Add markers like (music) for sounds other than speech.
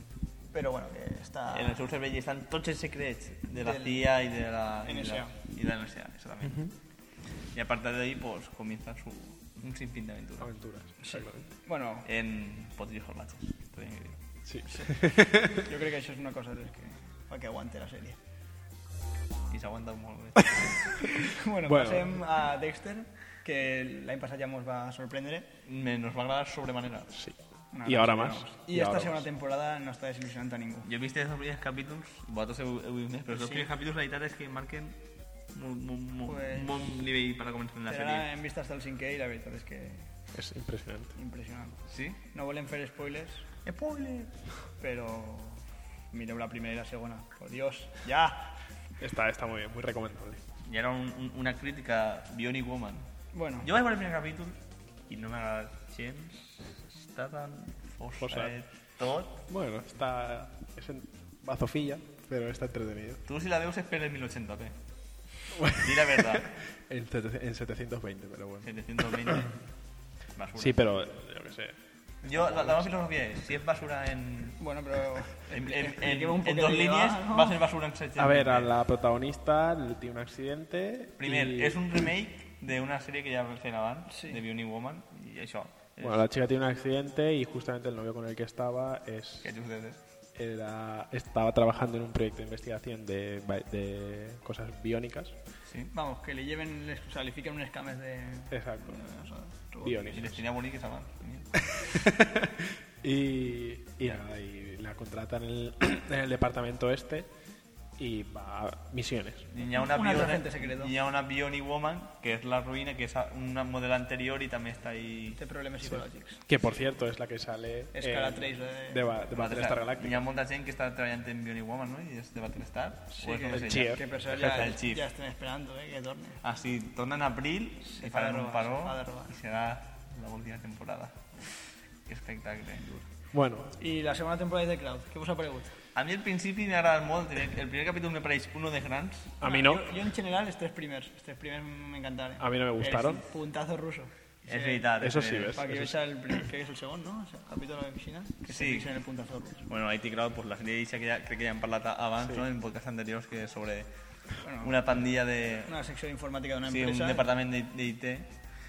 Però bueno, que està... En el seu cervell hi estan tots els secrets de la Del- CIA y de la y de NSA. la- y de la NSA, exactamente. Y a partir de ahí, pues comienza su, un sinfín de aventuras. Aventuras. Exactamente. Bueno, En potrillos hornachos, podríem dir. Sí. jo crec que això és una cosa de les que fa que aguante la sèrie. I s'aguanta molt bé. (laughs) Bueno. Bueno, bueno, passem a Dexter, que l'any passat ja mos va ¿eh? sorprendre. Me, nos va a agradar sobremanera. Sí. Una Y gran ahora sèrie, más. vamos. Y I esta ahora segona más. temporada no està desil·lusionant a ningú. Jo he vist els primers capítols, vosaltres heu, heu vist més, però els dos Sí. primers capítols la veritat és que marquen molt, molt, molt, Pues- molt nivell per a començar la Però ara sèrie. hem vist fins al cinquè i la veritat és que Es impresionante. impressionant. Sí? No volem fer spoilers, Spoiler! però mireu la primera i la segona. Por Dios, ja! Está, está muy bien, muy recomendable. I era un, un, una crítica Bionic Woman. Bueno, Jo vaig veure el primer capítol i no m'ha agradat gens. Està tan Fosat. fosat tot. Bueno, está. Es en bazofilla, pero está entretenido. (laughs) Tu si la veus és per el 1080p. Di la (laughs) veritat. En, sete- en 720, pero bueno. 720. Basura. Sí, pero yo qué sé. Jo, la, la meva filosofia és, si és basura en, bueno, però... (laughs) En, en- en- expliquem en un poquet dos de què líneas va, no? va a ser basura en 720. A ver, a la protagonista le tiene un accidente. Primer, y- es un remake de una serie que ya mencionaban, Sí. de Beauty Woman, y eso. es- Bueno, la chica tiene un accidente y justamente el novio con el que estaba es que sucede. era, estaba trabajando en un proyecto de investigación de, ba- de cosas biónicas. Sí. Vamos, que le lleven, les, o sea, le fiquen unes cames de... Exacto. o sea, robots. Y Biónicas. les tenía bonito que se llaman. Y, y nada, y la contratan en el, (clears throat) en el departamento este y va a misiones. Y ya una, Un alto Bionic- agente secreto. y ya una Bionic Woman, que es la ruina, que es a- una modelo anterior y también está ahí. Té problemes psicològics. Que por cierto es la que sale Es en- Cara 3 de- de, Ba- de Battlestar Y ya Galactica. mucha gente que está trabajando en Bionic Woman, ¿no? Y es de Battlestar. Sí, o es que, donde se Chief. llama. que per això El ja, jefe, el chief. ja estem esperant eh, que torni. Así, Ah, torna en abril, Se y fa de farán un robar, se fa de paro, robar. y será la última temporada. Qué espectáculo. Bueno, I la segona temporada de The Cloud, què vos ha paregut? A mi al principi m'ha agradat molt, el el primer capítol me pareix uno de grans, a mí no. Jo, jo en general els tres primers, els tres primers m'encantaran. A mi no me gustaron. ¿eh? El puntazo ruso. és veritat. eh. Eso és sí, veritat. ves. Para Eso que veis el primer, que es el segundo, ¿no? O sea, el capítulo de piscina, que Sí. se fixa en el puntazo ruso. Bueno, IT Crowd, pues, la sèrie eixa que ja, crec que ja hem parlat abans, no?, en podcasts anteriors, que és sobre Bueno, una pandilla de... Una secció informàtica d'una sí, un empresa. departament de- d'IT.